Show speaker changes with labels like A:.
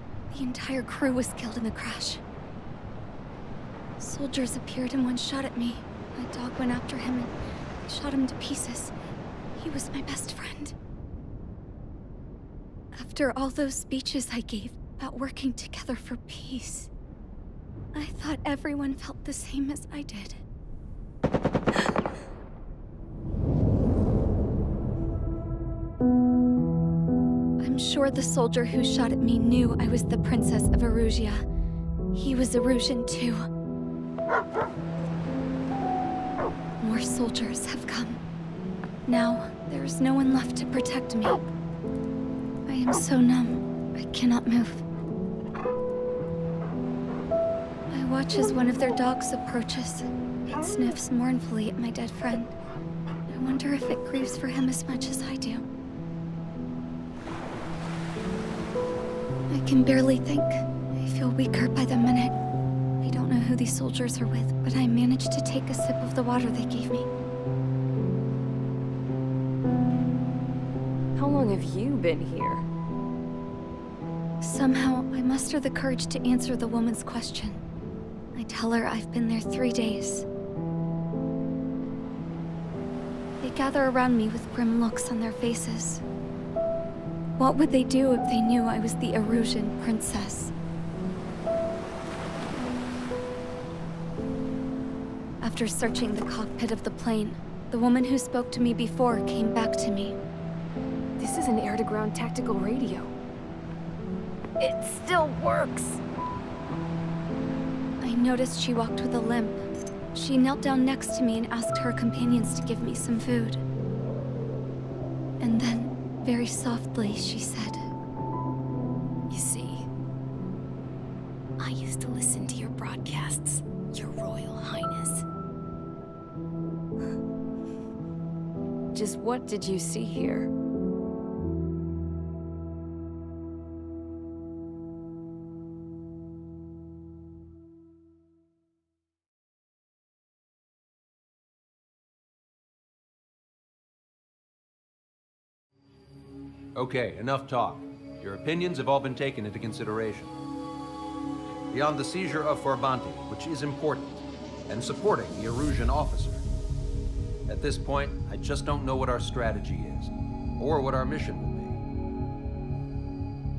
A: The entire crew was killed in the crash. Soldiers appeared and one shot at me. My dog went after him and shot him to pieces. He was my best friend. After all those speeches I gave, about working together for peace. I thought everyone felt the same as I did. I'm sure the soldier who shot at me knew I was the Princess of Erusia. He was Erusian too. More soldiers have come. Now, there is no one left to protect me. I am so numb, I cannot move. Watch as one of their dogs approaches. It sniffs mournfully at my dead friend. I wonder if it grieves for him as much as I do. I can barely think. I feel weaker by the minute. I don't know who these soldiers are with, but I managed to take a sip of the water they gave me.
B: How long have you been here?
A: Somehow, I muster the courage to answer the woman's question. I tell her I've been there three days. They gather around me with grim looks on their faces. What would they do if they knew I was the Erusian princess? After searching the cockpit of the plane, the woman who spoke to me before came back to me.
B: This is an air-to-ground tactical radio. It still works!
A: Noticed she walked with a limp. She knelt down next to me and asked her companions to give me some food. And then, very softly, she said,
B: You see, I used to listen to your broadcasts, Your Royal Highness. Just what did you see here?
C: Okay, enough talk. Your opinions have all been taken into consideration. Beyond the seizure of Farbanti, which is important, and supporting the Erusian officer. At this point, I just don't know what our strategy is, or what our mission will